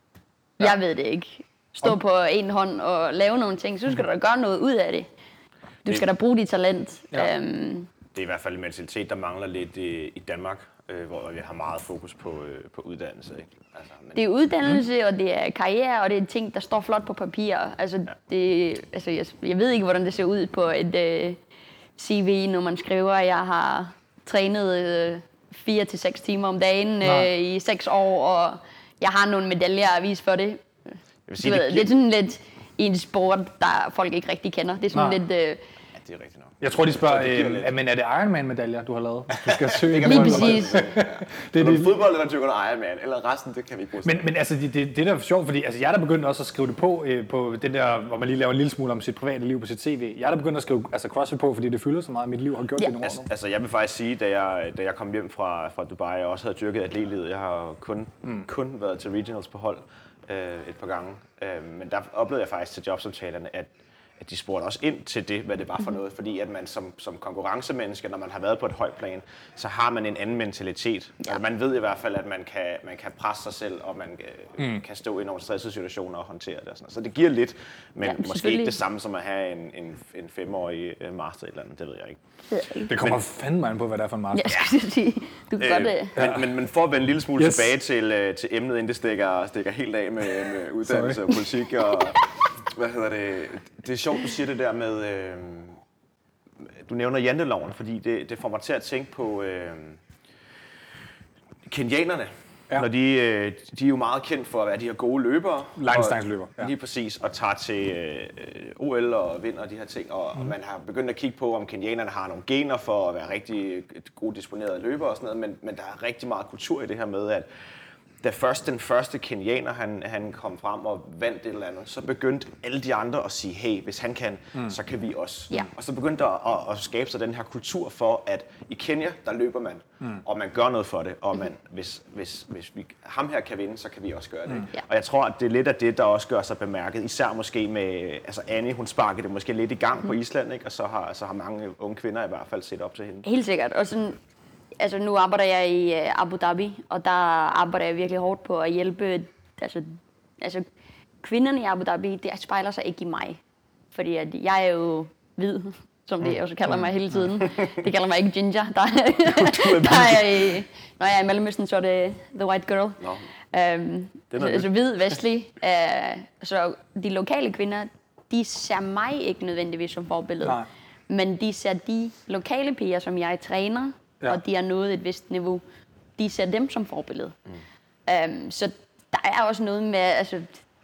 jeg ved det ikke, stå på en hånd og lave nogle ting, så skal du da gøre noget ud af Mm. det. Du skal da bruge dit talent. Ja. Ja. Øhm, Det er i hvert fald en mentalitet, der mangler lidt i, i Danmark, øh, hvor vi har meget fokus på, øh, på uddannelse. Ikke? Altså, men, det er uddannelse, mm. og det er karriere, og det er ting, der står flot på papir. Altså, ja. det, altså jeg, jeg ved ikke, hvordan det ser ud på et øh, CV, når man skriver, at jeg har trænet øh, 4 til seks timer om dagen Nej. øh, i seks år, og jeg har nogle medaljer at vise for det. jeg vil Du sige, ved, det, det, giver, er sådan lidt en sport, der folk ikke rigtig kender. Det er sådan Nej. lidt... Øh, ja, det er rigtigt nok. Jeg tror, de Så det spørger, giver øh, lidt. "Ah, men er det Ironman-medaljer, du har lavet? Du skal søge. lige præcis. Det, er Når det, du er fodbold eller tykker Iron Man, eller resten, det kan vi ikke bruge. Men, men altså, det, det, det der er sjovt, fordi altså, jeg er der begyndt også at skrive det på, øh, på den der, hvor man lige laver en lille smule om sit private liv på sit tv. Jeg er der begyndt at skrive altså, CrossFit på, fordi det fylder så meget i mit liv, og har gjort Ja. det i nogle år Altså, nu. altså, jeg vil faktisk sige, da jeg, da jeg kom hjem fra, fra Dubai, jeg også havde dyrket atletlivet. Jeg har jo kun, mm. kun været til regionals på hold øh, et par gange. Øh, men der oplevede jeg faktisk til jobsamtalerne, at, at de spurgte også ind til det, hvad det var for noget. Fordi at man som, som konkurrencemenneske, når man har været på et højt plan, så har man en anden mentalitet. Ja. Altså, man ved i hvert fald, at man kan, man kan presse sig selv, og man øh, mm. kan stå i nogle stressede situationer og håndtere det. Og sådan noget. Så det giver lidt, men Ja, ja, måske ikke selvfølgelig. det samme som at have en, en, en femårig øh, master eller andet. Det ved jeg ikke. Det kommer fandme an på, hvad det er for en mark. Jeg skulle til at sige, du kan øh, godt... Øh, men, men, men for at vende en lille smule Yes. yes. tilbage til, øh, til emnet, inden det stikker, stikker helt af med, med uddannelse Sorry. og politik og... Hvad hedder det? Det er sjovt, du siger det der med... Øh, du nævner janteloven, fordi det, det får mig til at tænke på... Øh, kenyanerne. Ja. Ja. Når de, øh, de er jo meget kendt for at være de her gode løbere. Langdistanceløbere, Og- ja. Lige præcis, og tager til øh, øh, OL og vinder de her ting. Og, mm. og man har begyndt at kigge på, om kenyanerne har nogle gener for at være rigtig øh, gode disponerede løbere og sådan noget. Men, men der er rigtig meget kultur i det her med, at da først den første kenianer han, han kom frem og vandt et eller andet, så begyndte alle de andre at sige, hey, hvis han kan, mm. så kan vi også. Ja. Og så begyndte der at, at, at skabe sig den her kultur for, at i Kenya, der løber man, mm. og man gør noget for det, og man, hvis, hvis, hvis vi, ham her kan vinde, så kan vi også gøre det. Mm. Ja. Og jeg tror, at det er lidt af det, der også gør sig bemærket, især måske med, altså Annie, hun sparkede det måske lidt i gang mm. på Island, ikke? og så har, så har mange unge kvinder i hvert fald set op til hende. Helt sikkert. Og sådan, altså nu arbejder jeg i øh, Abu Dhabi, og der arbejder jeg virkelig hårdt på at hjælpe... Altså, altså kvinderne i Abu Dhabi, det spejler sig ikke i mig. Fordi at jeg er jo hvid, som de også kalder mig hele tiden. Det kalder mig ikke ginger. Der, der er jeg, når jeg er i Mellemøsten, så er det the white girl. Nå. Øhm, er så, noget altså hvid, vestlig. Øh, så de lokale kvinder, de ser mig ikke nødvendigvis som forbillede. Nej. Men de ser de lokale piger, som jeg træner, Ja. ja. og de har nået et vist niveau, de ser dem som forbillede. Mm. Øhm, så der er også noget med, altså,